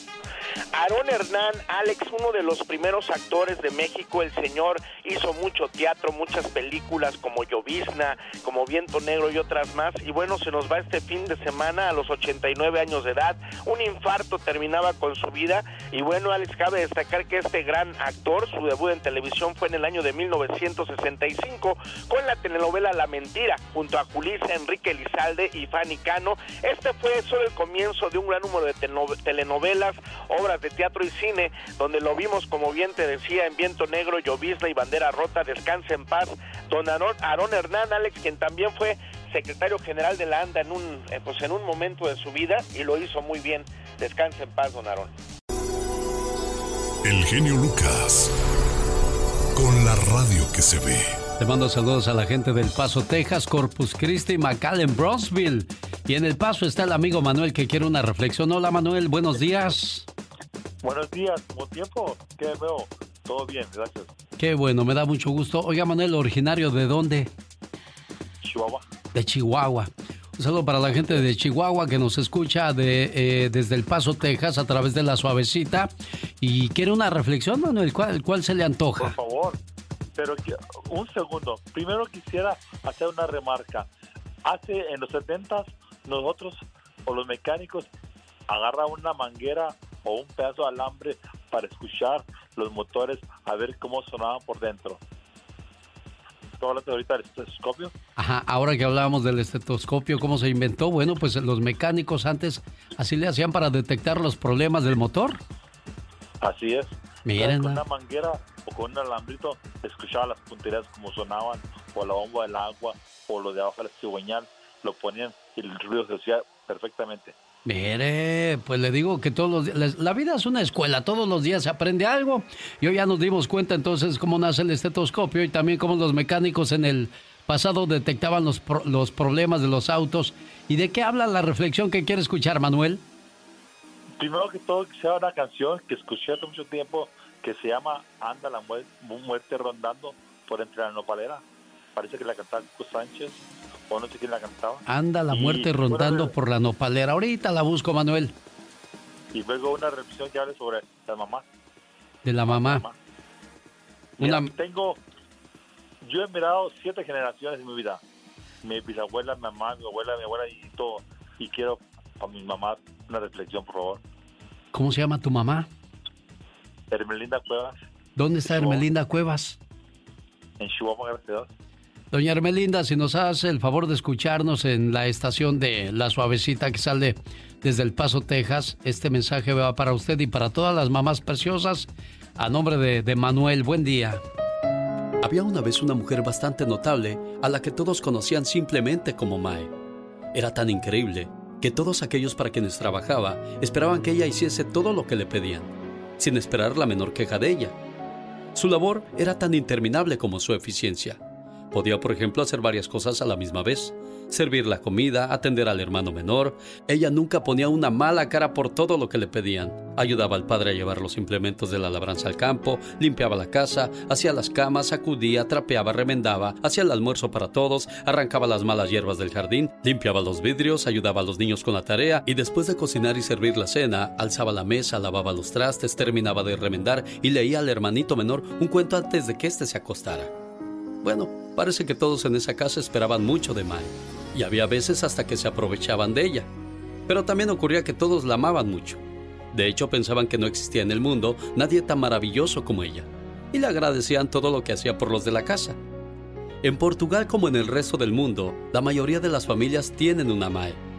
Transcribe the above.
Aarón Hernán, Alex, uno de los primeros actores de México, el señor hizo mucho teatro, muchas películas como Llovizna, como Viento Negro y otras más. Y bueno, se nos va este fin de semana a los 89 años de edad. Un infarto terminaba con su vida. Y bueno, Alex, cabe destacar que este gran actor, su debut en televisión fue en el año de 1965 con la telenovela La Mentira, junto a Julissa, Enrique Elizalde y Fanny Cano. Este fue solo el comienzo de un gran número de telenovelas, de de teatro y cine, donde lo vimos, como bien te decía, en Viento Negro, Llovizna y Bandera Rota, Descanse en Paz, don Aarón Hernán, Alex, quien también fue secretario general de la ANDA en un, eh, pues en un momento de su vida y lo hizo muy bien. Descanse en paz, don Aarón. El genio Lucas, con la radio que se ve. Te mando saludos a la gente del Paso, Texas, Corpus Christi, McAllen, Bronzeville. Y en el Paso está el amigo Manuel que quiere una reflexión. Hola Manuel, buenos días. Buenos días, ¿cómo tiempo? ¿Qué veo? Todo bien, gracias. Qué bueno, me da mucho gusto. Oiga Manuel, ¿originario de dónde? Chihuahua. De Chihuahua. Un saludo para la gente de Chihuahua que nos escucha de, eh, desde El Paso, Texas, a través de la suavecita. Y quiere una reflexión, Manuel. ¿Cuál, cuál se le antoja? Por favor, pero un segundo. Primero quisiera hacer una remarca. Hace en los 70 nosotros o los mecánicos agarran una manguera o un pedazo de alambre para escuchar los motores a ver cómo sonaban por dentro hablaste ahorita del estetoscopio. Ajá, ahora que hablábamos del estetoscopio, ¿cómo se inventó? Bueno, pues los mecánicos antes así le hacían para detectar los problemas del motor. Así es. Miren. Con una manguera o con un alambrito escuchaba las punterías como sonaban, o la bomba del agua, o lo de abajo del cigüeñal, lo ponían y el ruido se hacía perfectamente. Mire, pues le digo que todos los días, la vida es una escuela, todos los días se aprende algo. Y hoy ya nos dimos cuenta entonces cómo nace el estetoscopio y también cómo los mecánicos en el pasado detectaban los, los problemas de los autos. ¿Y de qué habla la reflexión que quiere escuchar, Manuel? Primero que todo, que sea una canción que escuché hace mucho tiempo que se llama Anda la muerte rondando por entre la nopalera. Parece que la cantaba Sánchez o no sé quién la cantaba. Anda la muerte rondando por la nopalera. Ahorita la busco, Manuel. Y luego una reflexión que hable sobre la mamá. De la mamá. Tengo, yo he mirado siete generaciones de mi vida. Mi bisabuela, mi mamá, mi abuela, mi abuela y todo. Y quiero a mi mamá una reflexión, por favor. ¿Cómo se llama tu mamá? Hermelinda Cuevas. ¿Dónde está Hermelinda Cuevas? En Chihuahua, gracias Doña Hermelinda, si nos hace el favor de escucharnos en la estación de La Suavecita que sale desde El Paso, Texas, este mensaje va para usted y para todas las mamás preciosas. A nombre de, de Manuel, buen día. Había una vez una mujer bastante notable a la que todos conocían simplemente como Mae. Era tan increíble que todos aquellos para quienes trabajaba esperaban que ella hiciese todo lo que le pedían, sin esperar la menor queja de ella. Su labor era tan interminable como su eficiencia. Podía, por ejemplo, hacer varias cosas a la misma vez. Servir la comida, atender al hermano menor. Ella nunca ponía una mala cara por todo lo que le pedían. Ayudaba al padre a llevar los implementos de la labranza al campo, limpiaba la casa, hacía las camas, sacudía, trapeaba, remendaba, hacía el almuerzo para todos, arrancaba las malas hierbas del jardín, limpiaba los vidrios, ayudaba a los niños con la tarea y después de cocinar y servir la cena, alzaba la mesa, lavaba los trastes, terminaba de remendar y leía al hermanito menor un cuento antes de que éste se acostara. Bueno, parece que todos en esa casa esperaban mucho de Mae, y había veces hasta que se aprovechaban de ella. Pero también ocurría que todos la amaban mucho. De hecho, pensaban que no existía en el mundo nadie tan maravilloso como ella, y le agradecían todo lo que hacía por los de la casa. En Portugal, como en el resto del mundo, la mayoría de las familias tienen una Mae,